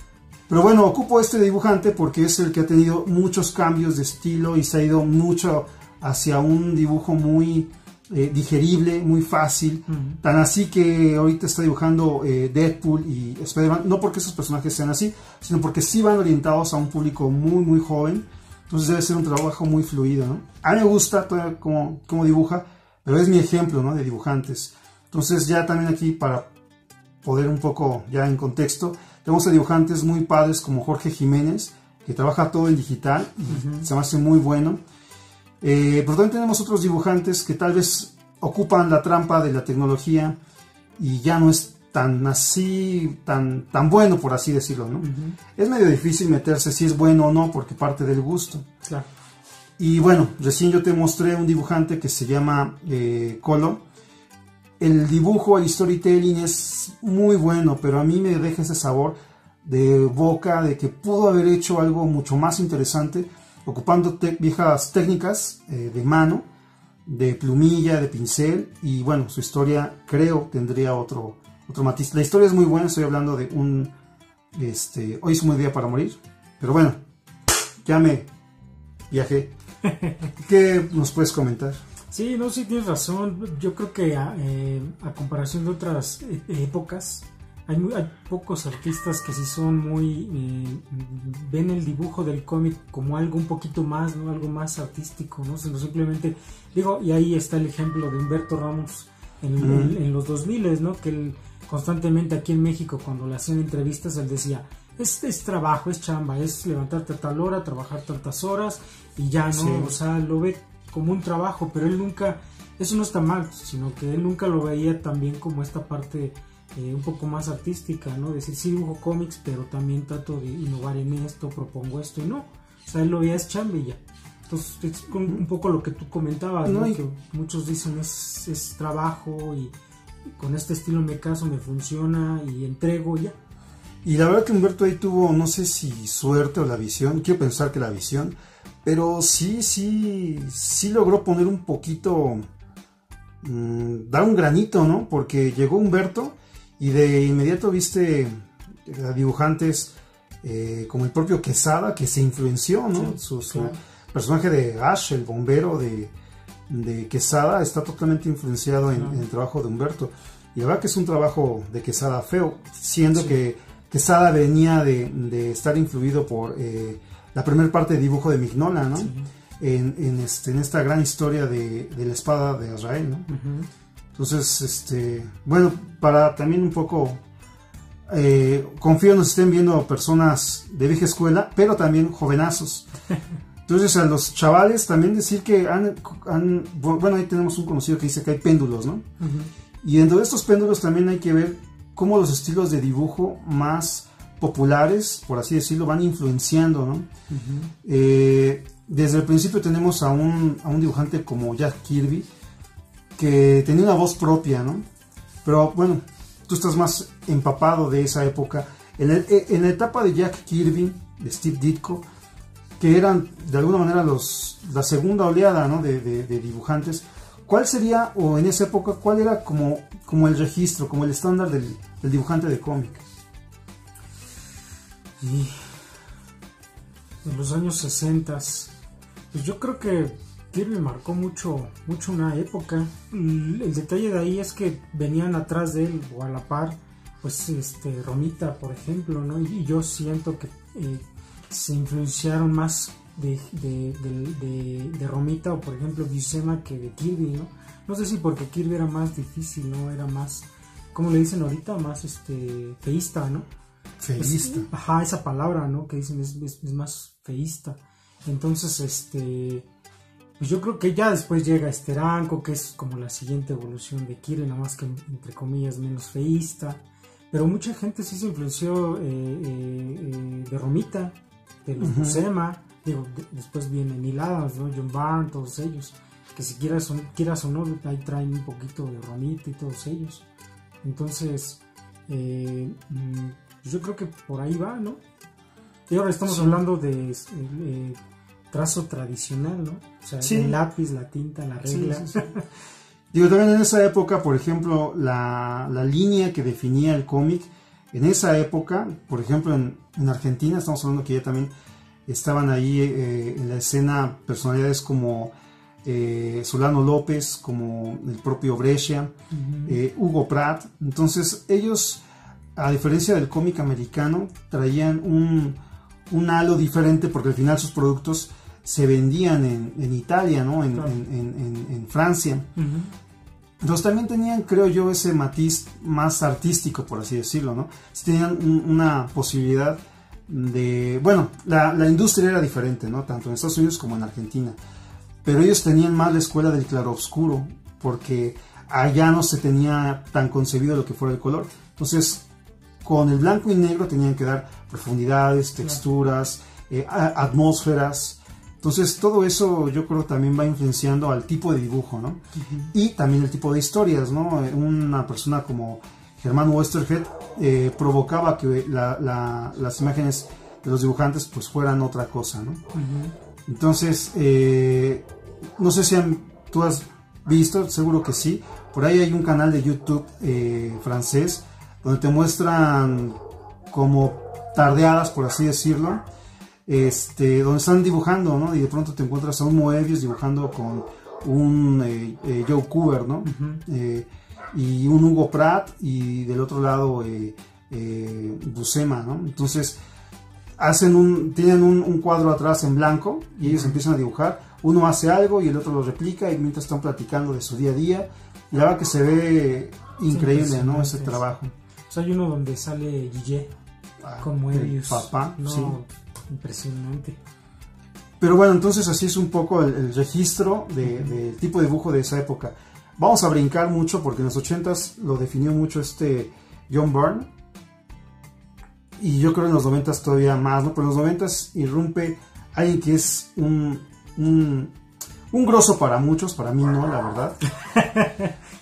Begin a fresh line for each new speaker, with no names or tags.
Pero bueno, ocupo este dibujante porque es el que ha tenido muchos cambios de estilo y se ha ido mucho hacia un dibujo muy eh, digerible, muy fácil. Uh -huh. Tan así que ahorita está dibujando eh, Deadpool y Spider-Man, no porque esos personajes sean así, sino porque sí van orientados a un público muy, muy joven. Entonces debe ser un trabajo muy fluido, ¿no? A mí me gusta como, como dibuja, pero es mi ejemplo, ¿no? De dibujantes. Entonces ya también aquí para poder un poco ya en contexto, tenemos a dibujantes muy padres como Jorge Jiménez, que trabaja todo en digital y se me hace muy bueno. Eh, pero también tenemos otros dibujantes que tal vez ocupan la trampa de la tecnología y ya no es tan así, tan, tan bueno, por así decirlo, ¿no? Es medio difícil meterse si es bueno o no, porque parte del gusto.
Claro.
Y bueno, recién yo te mostré un dibujante que se llama eh, Colo. El dibujo, el storytelling es muy bueno, pero a mí me deja ese sabor de boca de que pudo haber hecho algo mucho más interesante ocupando viejas técnicas eh, de mano, de plumilla, de pincel y bueno, su historia creo tendría otro, otro matiz. La historia es muy buena, estoy hablando de un, este, hoy es un buen día para morir, pero bueno, ya me viajé. ¿Qué nos puedes comentar?
Sí, no, sí tienes razón. Yo creo que a, eh, a comparación de otras eh, épocas, hay, pocos artistas que sí son muy eh, ven el dibujo del cómic como algo un poquito más no algo más artístico no sino simplemente digo y ahí está el ejemplo de Humberto Ramos en, los 2000 no que él constantemente aquí en México cuando le hacían entrevistas él decía es, es trabajo es chamba es levantarte a tal hora trabajar tantas horas y ya no o sea lo ve como un trabajo pero él nunca eso no está mal sino que él nunca lo veía también como esta parte eh, un poco más artística, ¿no? Decir, sí dibujo cómics, pero también trato de innovar en esto, propongo esto y no. O sea, él lo veía es chambe ya. Entonces, es un poco lo que tú comentabas, ¿no? Que muchos dicen es, es trabajo y, con este estilo me caso, me funciona y entrego ya.
Y la verdad que Humberto ahí tuvo, no sé si suerte o la visión, quiero pensar que la visión, pero sí, sí, sí logró poner un poquito, mm, dar un granito, ¿no? Porque llegó Humberto y de inmediato viste a dibujantes eh, como el propio Quesada que se influenció, ¿no? su, personaje de Ash, el bombero de, Quesada, está totalmente influenciado en, el trabajo de Humberto. Y la verdad que es un trabajo de Quesada feo, siendo que Quesada venía de, estar influido por eh, la primera parte de dibujo de Mignola, ¿no? En, este, en, esta gran historia de, la espada de Israel, ¿no? Entonces, este, bueno, para también un poco, eh, confío nos estén viendo personas de vieja escuela, pero también jovenazos. Entonces, a los chavales también decir que han, bueno, ahí tenemos un conocido que dice que hay péndulos, ¿no? Y dentro de estos péndulos también hay que ver cómo los estilos de dibujo más populares, por así decirlo, van influenciando, ¿no? Eh, desde el principio tenemos a un, a un dibujante como Jack Kirby, que tenía una voz propia, ¿no? Pero bueno, tú estás más empapado de esa época. En, en la etapa de Jack Kirby, de Steve Ditko, que eran de alguna manera los, la segunda oleada ¿no? de, dibujantes, ¿cuál sería, o en esa época, cuál era como, como el registro, como el estándar del, del dibujante de cómic?
En los años 60, pues yo creo que Kirby marcó mucho, mucho una época. El detalle de ahí es que venían atrás de él o a la par, pues este Romita, por ejemplo, ¿no? Y yo siento que eh, se influenciaron más de, de, Romita o por ejemplo Buscema que de Kirby, ¿no? No sé si porque Kirby era más difícil, ¿no? Era más, como le dicen ahorita, más este feísta, ¿no?
Feísta.
ajá, esa palabra, ¿no? Que dicen es, es, es más feísta. Entonces, este pues yo creo que ya después llega Esteranco, que es como la siguiente evolución de Kire, nada más que entre comillas menos feísta. Pero mucha gente sí se influenció eh, eh, eh, de Romita, de los digo, después vienen Hiladas, ¿no? John Byrne, todos ellos, que si quieras, quieras o no, ahí traen un poquito de Romita y todos ellos. Entonces, mm, yo creo que por ahí va, ¿no? Y ahora estamos hablando de trazo tradicional, ¿no? O sea, el lápiz, la tinta, la regla.
Digo, también en esa época, por ejemplo, la, línea que definía el cómic, en esa época, por ejemplo, en, Argentina, estamos hablando que ya también estaban ahí eh, en la escena personalidades como eh, Solano López, como el propio Brescia, eh, Hugo Pratt. Entonces, ellos, a diferencia del cómic americano, traían un, un halo diferente porque al final sus productos se vendían en, Italia, ¿no? en, Francia. Entonces también tenían, creo yo, ese matiz más artístico, por así decirlo, ¿no? tenían una posibilidad de... Bueno, la, la, industria era diferente, ¿no? Tanto en Estados Unidos como en Argentina. Pero ellos tenían más la escuela del claroscuro, porque allá no se tenía tan concebido lo que fuera el color. Entonces, con el blanco y negro tenían que dar profundidades, texturas, eh, atmósferas. Entonces, todo eso yo creo también va influenciando al tipo de dibujo, ¿no? Y también el tipo de historias, ¿no? Una persona como Germán Westerhead eh, provocaba que las imágenes de los dibujantes pues fueran otra cosa, ¿no? Entonces, eh, no sé si tú has visto, seguro que sí. Por ahí hay un canal de YouTube eh, francés donde te muestran como tardeadas, por así decirlo, este, donde están dibujando, ¿no? Y de pronto te encuentras a un Moebius dibujando con un eh, eh, Joe Cooper, ¿no? y un Hugo Pratt y del otro lado Buscema, ¿no? Entonces hacen un, tienen un, un, cuadro atrás en blanco y ellos empiezan a dibujar uno hace algo y el otro lo replica y mientras están platicando de su día a día. Y la verdad que se ve increíble, ¿no? Ese trabajo.
Hay uno donde sale Guille ah, con Moebius.
Papá, no,
Impresionante.
Pero bueno, entonces así es un poco el, registro del de tipo de dibujo de esa época. Vamos a brincar mucho porque en los 80s lo definió mucho este John Byrne. Y yo creo en los 90s todavía más, ¿no? Pero en los 90s irrumpe alguien que es un un, un grosso para muchos, para mí no, la verdad.